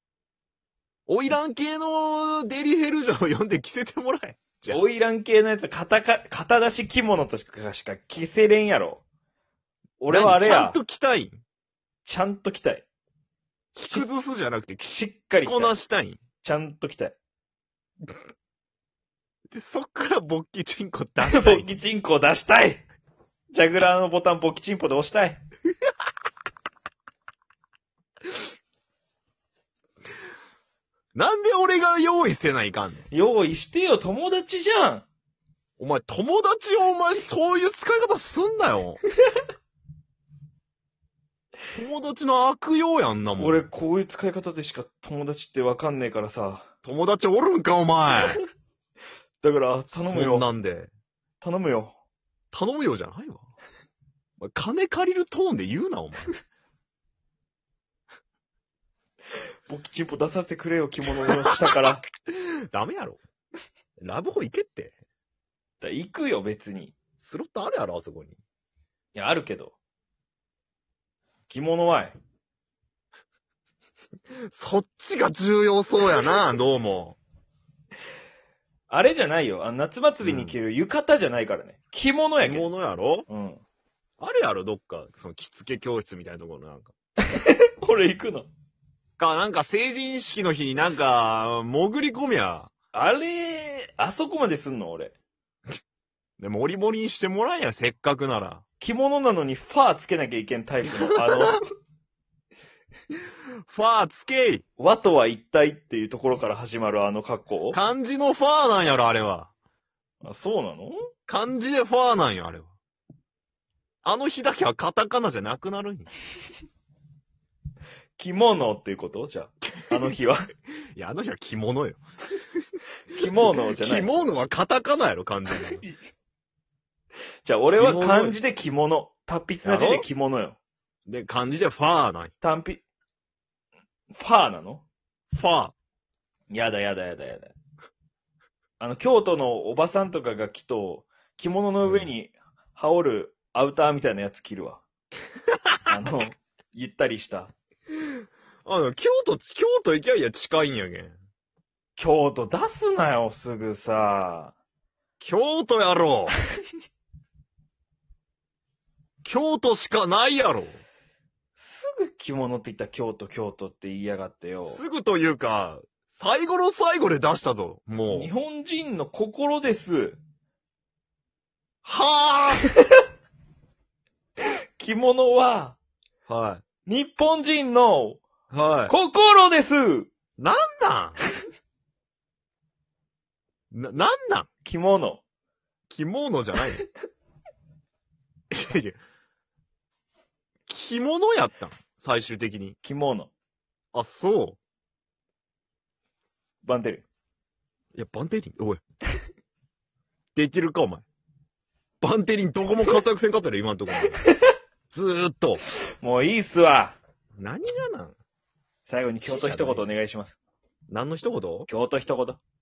オイラン系のデリヘルジョを呼んで着せてもらえ。じゃあオイラン系のやつ、肩か、肩出し着物としかしか着せれんやろ。俺はあれ何ちゃんや、と着たいん。ちゃんと着たい。着崩すじゃなくて、着しっかり着こたい。なしたいん。ちゃんと着たい。で、そっから勃起チンコ出したボい。キチンコを出したいジャグラーのボタンボキチンポで押したい。なんで俺が用意せないかんの用意してよ、友達じゃんお前、友達をお前、そういう使い方すんな よ。友達の悪用やんなもん。俺、、こういう使い方でしか友達ってわかんねえからさ。友達おるんか、お前。だから、頼むそんよ。なんで。頼むよ。頼むよじゃないわ。お前金借りるトーンで言うな、お前。ボキチンポ出させてくれよ、着物をした から。ダメやろ。ラブホ行けって。だ行くよ、別に。いスロットあるやろ、あそこに。や、あるけど。着物はい。そっちが重要そうや な、どうも。あれじゃないよ。あの夏祭りに着る浴衣じゃないからね。着物や着けど。物やろうん。あるやろ、どっか。その、着付け教室みたいなところのなんか。俺行くの。か、なんか成人式の日になんか、潜り込みゃ。あれ、あそこまですんの俺。で、モリモリにしてもらえんや、せっかくなら。着物なのにファーつけなきゃいけんタイプ の、あの、ファーつけい和とは一体っていうところから始まるあの格好漢字のファーなんやろ、あれは。あそうなの漢字でファーなんや、あれは。あの日だけはカタカナじゃなくなるんよ着物っていうことじゃあ。あの 日は。いや、あの日は着物よ。着物じゃな着い。物はカタカナやろ、完全に。じゃあ、俺は漢字で着物。達筆な字で着物よ。で、漢字でファーなんよ単筆。ファーなのファー。やだやだやだやだ。あの、京都のおばさんとかが着と、着物の上に羽織るアウターみたいなやつ着るわ。あの、ゆったりした。あの、京都、京都行きゃいや近いんやけん。京都出すなよ、すぐさ。京都やろ 京都しかないやろすぐ着物って言ったら京都、京都って言いやがってよ。すぐというか、最後の最後で出したぞ、も日う。本人の心です。は着物は、ぁは日本人のい。はい。心ですなんなんな、なんなん着物。着物じゃないのいやいや。着物やったん最終的に。着物。あ、そバンテル。う。いや、バンテリン、おい。できるか、お前。バンテリンどこも活躍せんかったら、今のところ。ずーっと。もういいっすわ。何がなん最後に京都一言お願いします。何の一言京都一言。